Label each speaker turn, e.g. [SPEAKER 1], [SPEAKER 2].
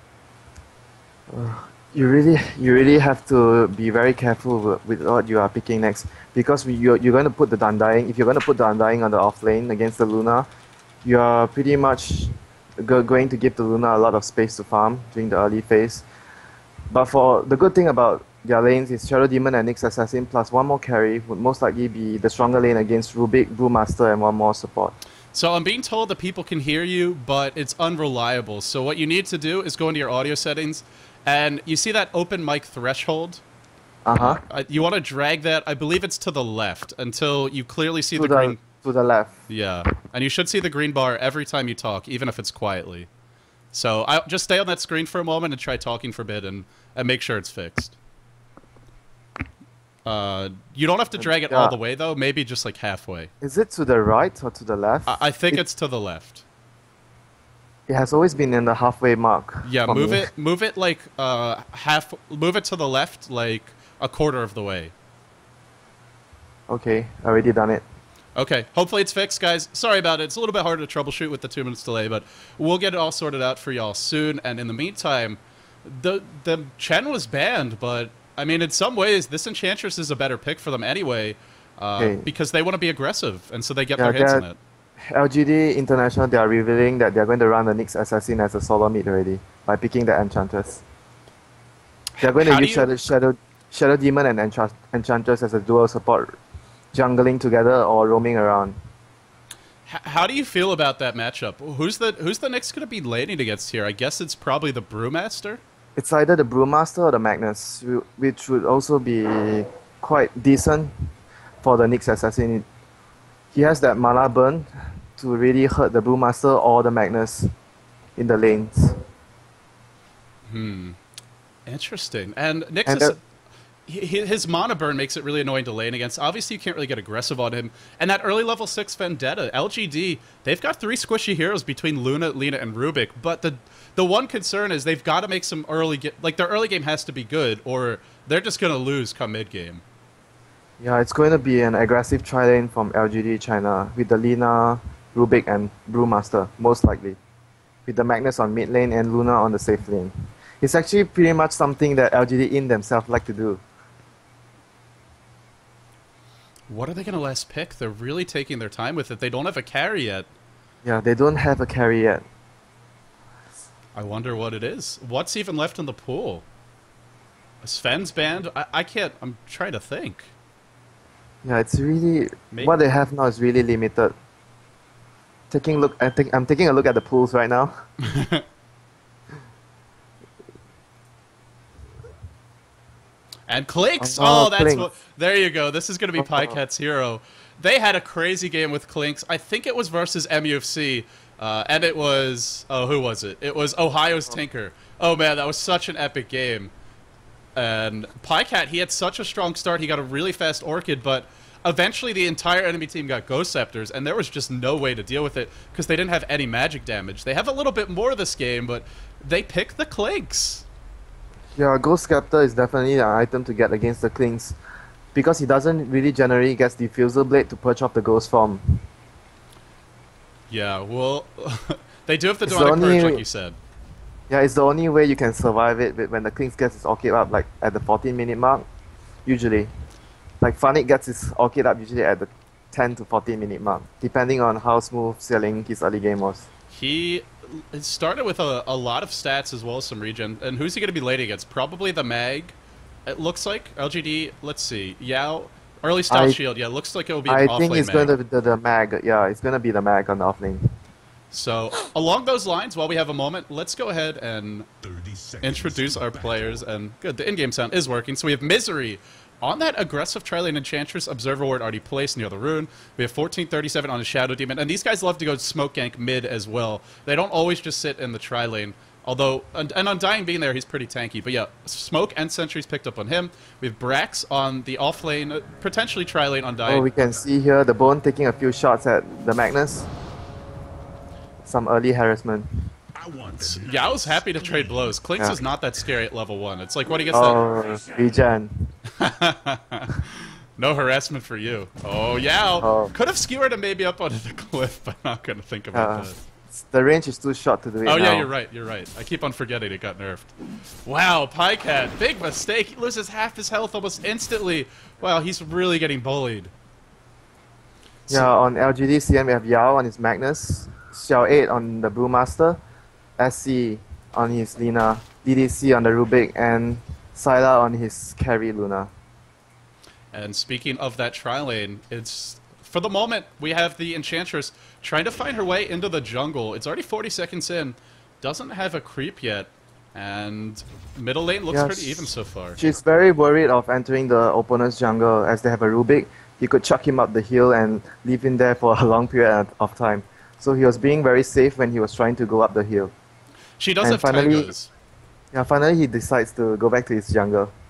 [SPEAKER 1] Uh, you really you really have to be very careful with, what you are picking next because you're, you're going to put the Undying if you're going to put the Undying on the off lane against the Luna you are pretty much go, going to give the Luna a lot of space to farm during the early phase but for the good thing about their lanes is Shadow Demon and Nyx Assassin plus one more carry would most likely be the stronger lane against Rubik, Brewmaster and one more support.
[SPEAKER 2] So I'm being told that people can hear you, but it's unreliable. So what you need to do is go into your audio settings, and you see that open mic threshold?
[SPEAKER 1] Uh-huh.
[SPEAKER 2] Uh, you want to drag that, I believe it's to the left, until you clearly see
[SPEAKER 1] to
[SPEAKER 2] the,
[SPEAKER 1] the
[SPEAKER 2] green...
[SPEAKER 1] To the left.
[SPEAKER 2] Yeah. And you should see the green bar every time you talk, even if it's quietly. So I just stay on that screen for a moment and try talking forbidden, and make sure it's fixed. Uh, you don't have to drag it
[SPEAKER 1] yeah.
[SPEAKER 2] all the way, though. Maybe just, like, halfway.
[SPEAKER 1] Is it to the right or to the left?
[SPEAKER 2] I, I think
[SPEAKER 1] it,
[SPEAKER 2] it's to the left.
[SPEAKER 1] It has always been in the halfway mark.
[SPEAKER 2] Yeah, move
[SPEAKER 1] me.
[SPEAKER 2] it, move it like uh half, move it to the left like a quarter of the way.
[SPEAKER 1] Okay, already done it.
[SPEAKER 2] Okay, hopefully it's fixed, guys. Sorry about it. It's a little bit harder to troubleshoot with the two minutes delay, but we'll get it all sorted out for y'all soon. And in the meantime, the the Chen was banned, but I mean, in some ways, this Enchantress is a better pick for them anyway, uh, because they want to be aggressive, and so they get
[SPEAKER 1] Yeah,
[SPEAKER 2] their hits in it.
[SPEAKER 1] LGD International, they are revealing that they're going to run the Nyx Assassin as a solo mid already by picking the Enchantress. They're going
[SPEAKER 2] How
[SPEAKER 1] to use Shadow, Shadow, Shadow Demon and Enchant- Enchantress as a dual support, jungling together or roaming around.
[SPEAKER 2] How do you feel about that matchup? Who's the who's the Nyx going to be laning against here? I guess it's probably the Brewmaster.
[SPEAKER 1] It's either the Brewmaster or the Magnus, which would also be quite decent for the Nyx Assassin. He has that mana burn to really hurt the Brewmaster or the Magnus in the lanes.
[SPEAKER 2] Hmm. Interesting. And Nyx
[SPEAKER 1] And
[SPEAKER 2] is,
[SPEAKER 1] there-
[SPEAKER 2] he- he- his mana burn makes it really annoying to lane against. Obviously, you can't really get aggressive on him. And that early level 6 Vendetta, LGD, they've got three squishy heroes between Luna, Lina, and Rubik. But the the one concern is they've got to make some early... Ge- like, their early game has to be good, or they're just going to lose come mid-game.
[SPEAKER 1] Yeah, it's going to be an aggressive tri lane from LGD China with the Lina, Rubik, and Brewmaster, most likely. With the Magnus on mid lane and Luna on the safe lane. It's actually pretty much something that LGD in themselves like to do.
[SPEAKER 2] What are they going to last pick? They're really taking their time with it. They don't have a carry yet.
[SPEAKER 1] Yeah, they don't have a carry yet.
[SPEAKER 2] I wonder what it is. What's even left in the pool? Sven's banned? I, I can't... I'm trying to think.
[SPEAKER 1] Yeah, it's really
[SPEAKER 2] May-
[SPEAKER 1] what they have now is really limited. Taking look, I think I'm taking a look at the pools right now.
[SPEAKER 2] And Clinkz.
[SPEAKER 1] Oh,
[SPEAKER 2] Oh, that's
[SPEAKER 1] Clinkz.
[SPEAKER 2] what. There you go. This is going to be
[SPEAKER 1] Oh.
[SPEAKER 2] Pajkatt's hero. They had a crazy game with Clinkz. I think it was versus MUFC, uh, and it was. Oh, who was it? It was Ohaiyo's Tinker. Oh man, that was such an epic game. And Pajkatt, he had such a strong start. He got a really fast Orchid, but eventually the entire enemy team got Ghost Scepters, and there was just no way to deal with it because they didn't have any magic damage. They have a little bit more this game, but they pick the Clinkz.
[SPEAKER 1] Yeah, Ghost Scepter is definitely an item to get against the Clinkz because he doesn't really generally get Diffusal Blade to perch off the Ghost form.
[SPEAKER 2] Yeah, well, they do have the Demonic
[SPEAKER 1] only-
[SPEAKER 2] Purge, like you said.
[SPEAKER 1] Yeah, it's the only way you can survive it when the Clinkz gets his Orchid up, like at the 14 minute mark, usually. Like Fanik gets his Orchid up usually at the 10 to 14 minute mark, depending on how smooth sailing his early game was.
[SPEAKER 2] He it started with a, a lot of stats as well as some regen. And who's he going to be late against? Probably the Mag. It looks like LGD. Let's see. Yao. Early style
[SPEAKER 1] I-
[SPEAKER 2] shield. Yeah, looks like it will be
[SPEAKER 1] I think it's
[SPEAKER 2] mag.
[SPEAKER 1] going to be the, the mag. Yeah, it's going to be the mag on the offlane.
[SPEAKER 2] So along those lines, while we have a moment, let's go ahead and introduce our players. And good, the in-game sound is working. So we have Misery. On that aggressive Trilane Enchantress Observer Ward already placed near the rune. We have 1437 on a Shadow Demon. And these guys love to go smoke gank mid as well. They don't always just sit in the Trilane. Although, and, and Undying being there, he's pretty tanky. But yeah, Smoke and Sentries picked up on him. We have Brax on the off lane, potentially Trilane Undying.
[SPEAKER 1] Oh, we can see here the Bone taking a few shots at the Magnus. Some early harassment.
[SPEAKER 3] I want the
[SPEAKER 2] yeah, I was happy to trade blows. Clinkz
[SPEAKER 1] Yeah.
[SPEAKER 2] is not that scary at level 1. It's like when he gets
[SPEAKER 1] Oh, regen.
[SPEAKER 2] that... No harassment for you. Oh, yeah.
[SPEAKER 1] Oh.
[SPEAKER 2] Could have skewered him maybe up onto the cliff, but not going to think about
[SPEAKER 1] Uh,
[SPEAKER 2] that.
[SPEAKER 1] the range is too short to do it
[SPEAKER 2] Oh, yeah, you're right. You're right. I keep on forgetting it got nerfed. Wow, Pajkatt. Big mistake. He loses half his health almost instantly. Wow, he's really getting bullied.
[SPEAKER 1] Yeah, on LGD CM we have Yao on his Magnus, Xiao 8 on the Brewmaster, SD on his Lina, DDC on the Rubik, and Sylar on his Carry Luna.
[SPEAKER 2] And speaking of that tri lane, it's for the moment we have the Enchantress trying to find her way into the jungle. It's already 40 seconds in, doesn't have a creep yet, and middle lane looks pretty even so far.
[SPEAKER 1] She's very worried of entering the opponent's jungle as they have a Rubik. You could chuck him up the hill and leave him there for a long period of time. So he was being very safe when he was trying to go up the hill.
[SPEAKER 2] She does
[SPEAKER 1] and
[SPEAKER 2] have
[SPEAKER 1] finally-
[SPEAKER 2] tangos.
[SPEAKER 1] Yeah, finally he decides to go back to his jungle.